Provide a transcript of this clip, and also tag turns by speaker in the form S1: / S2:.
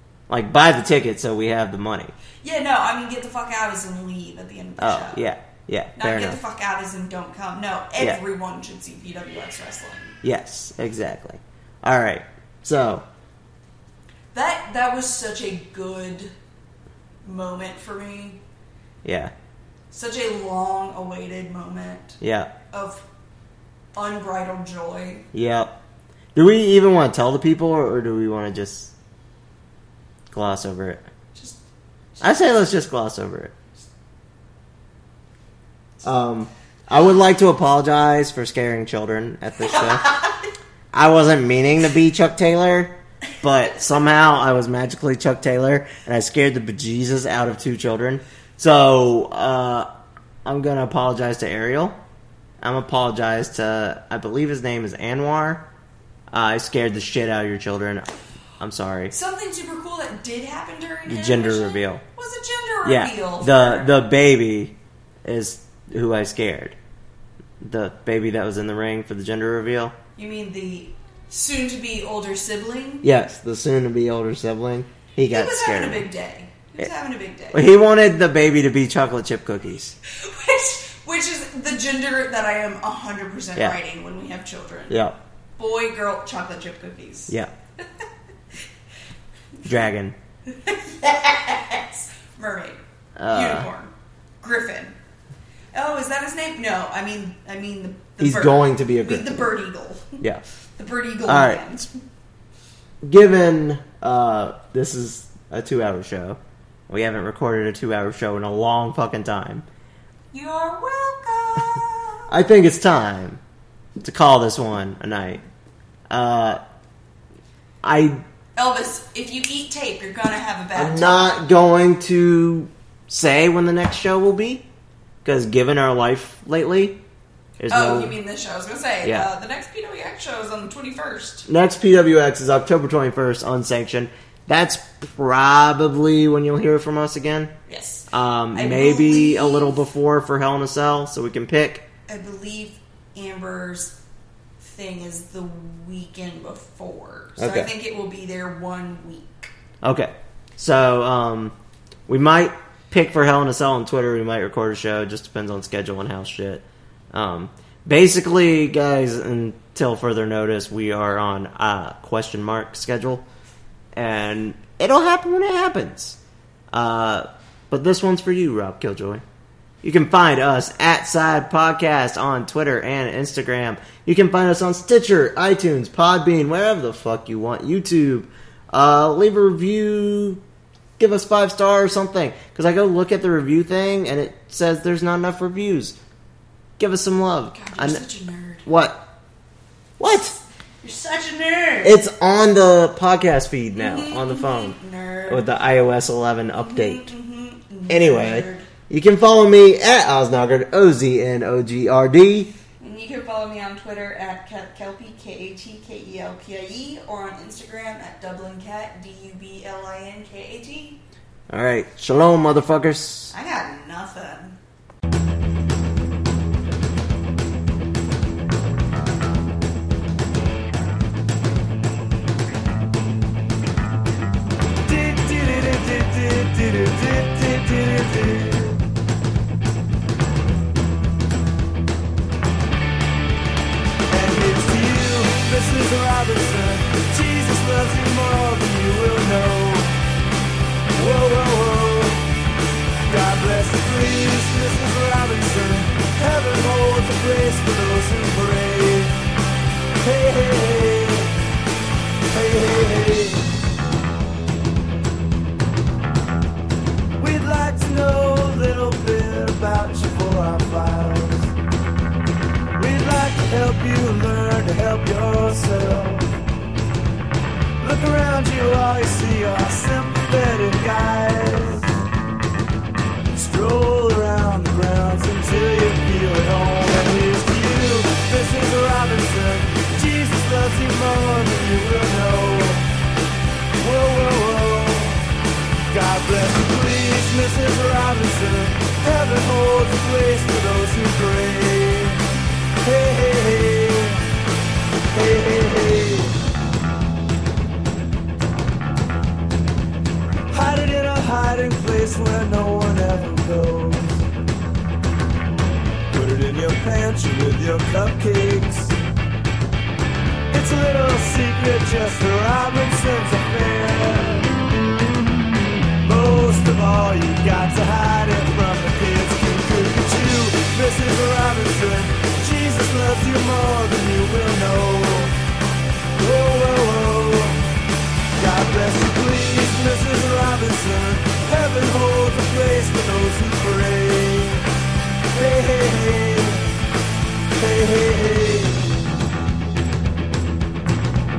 S1: Like, buy the ticket so we have the money.
S2: Yeah. No. I mean, get the fuck out as in leave at the end of the
S1: Oh,
S2: show.
S1: yeah, yeah,
S2: Not
S1: fair
S2: get
S1: enough.
S2: the fuck out as in don't come. No. Everyone should see PWX wrestling.
S1: yes, exactly. All right, so
S2: That that was such a good moment for me.
S1: yeah,
S2: Such a long awaited moment
S1: yeah,
S2: of unbridled joy.
S1: yeah. Do we even want to tell the people, or, or do we want to just gloss over it?
S2: Just
S1: I say let's just gloss over it. Um, I would like to apologize for scaring children at this show. I wasn't meaning to be Chuck Taylor, but somehow I was magically Chuck Taylor, and I scared the bejesus out of two children. So uh, I'm gonna apologize to Ariel. I'm apologize to I believe his name is Anwar. I scared the shit out of your children. I'm sorry.
S2: something super cool that did happen during
S1: The gender
S2: Animation
S1: reveal.
S2: was a gender
S1: Yeah,
S2: reveal.
S1: the the baby is who I scared. The baby that was in the ring for the gender reveal.
S2: You mean the soon to be older sibling?
S1: Yes, the soon to be older sibling.
S2: He
S1: He got
S2: was
S1: scared.
S2: having a big day. He was having a big day.
S1: he wanted the baby to be chocolate chip cookies.
S2: Which which is the gender that I am 100%
S1: Yeah.
S2: writing when we have children.
S1: Yeah,
S2: Boy, girl, chocolate chip cookies.
S1: yeah. Dragon.
S2: Yes. Mermaid.
S1: Uh.
S2: Unicorn. Griffin. Oh, is that his name? No, I mean I mean the, the
S1: He's
S2: bird.
S1: going to be a
S2: I mean, the
S1: griffin.
S2: bird eagle.
S1: Yeah.
S2: The bird eagle.
S1: All
S2: man.
S1: right. Given uh, this is a two-hour show, we haven't recorded a two-hour show in a long fucking time.
S2: You're welcome.
S1: I think it's time to call this one a night. Uh, I
S2: Elvis, if you eat tape, you're gonna have a bad
S1: am
S2: time.
S1: not going to say when the next show will be because given our life lately, there's
S2: Oh,
S1: no
S2: you mean this show? I was gonna say
S1: Yeah.
S2: uh, the next PWX show is on the twenty first.
S1: next PWX is October 21st unsanctioned. That's probably when you'll hear from us again.
S2: Yes,
S1: Um,
S2: I
S1: maybe a
S2: believe-
S1: little before for Hell in a Cell, so we can pick.
S2: I believe Amber's thing is the weekend before, so
S1: Okay.
S2: I think it will be there one week.
S1: Okay. So, um, we might pick for Hell in a Cell on Twitter. We might record a show. It just depends on schedule and house shit. Um, basically, guys, until further notice, we are on uh, question mark schedule. And it'll happen when it happens. Uh, but this one's for you, Rob Killjoy. You can find us at Side Podcast on Twitter and Instagram. You can find us on Stitcher, iTunes, Podbean, wherever the fuck you want. YouTube. Uh, leave a review. Give us five star or something. Because I go look at the review thing and it says there's not enough reviews. Give us some love.
S2: God,
S1: I
S2: you're
S1: kn-
S2: such a nerd.
S1: what? What?
S2: You're such a nerd.
S1: It's on the podcast feed now
S2: Mm-hmm,
S1: on the phone
S2: nerd.
S1: with the iOS 11 update. Anyway, you can follow me at Osnogard, O Z N O G R D.
S2: And you can follow me on Twitter at Ke- Kelpie, K A T K E L P I E, or on Instagram at Dublin Cat, D U B L I N K A T.
S1: All right, shalom, motherfuckers.
S2: I got nothing.
S3: And it's to you, Mrs. Robinson. Jesus loves you more than you will know. Whoa, whoa, whoa. God bless you, please, Mrs. Robinson. Heaven holds a place for those who pray. Hey, hey, hey. Hey, hey, hey. We'd like to know a little bit about you for our files. We'd like to help you learn to help yourself. Look around you, all you see are sympathetic eyes. Stroll around the grounds until you feel at home. And here's to you, Mrs. Robinson. Jesus loves you more than you will know. Whoa, whoa, whoa. God bless you, please, Mrs. Robinson. Heaven holds a place for those who pray. Hey, hey, hey. Hey, hey, hey. Hide it in a hiding place where no one ever goes. Put it in your pantry with your cupcakes. It's a little secret just for Robinson's affair. Most of all, you got to hide it from the kids. Look at you, Mrs. Robinson. Jesus loves you more than you will know. Whoa, whoa, whoa. God bless you, please, Mrs. Robinson. Heaven holds a place for those who pray.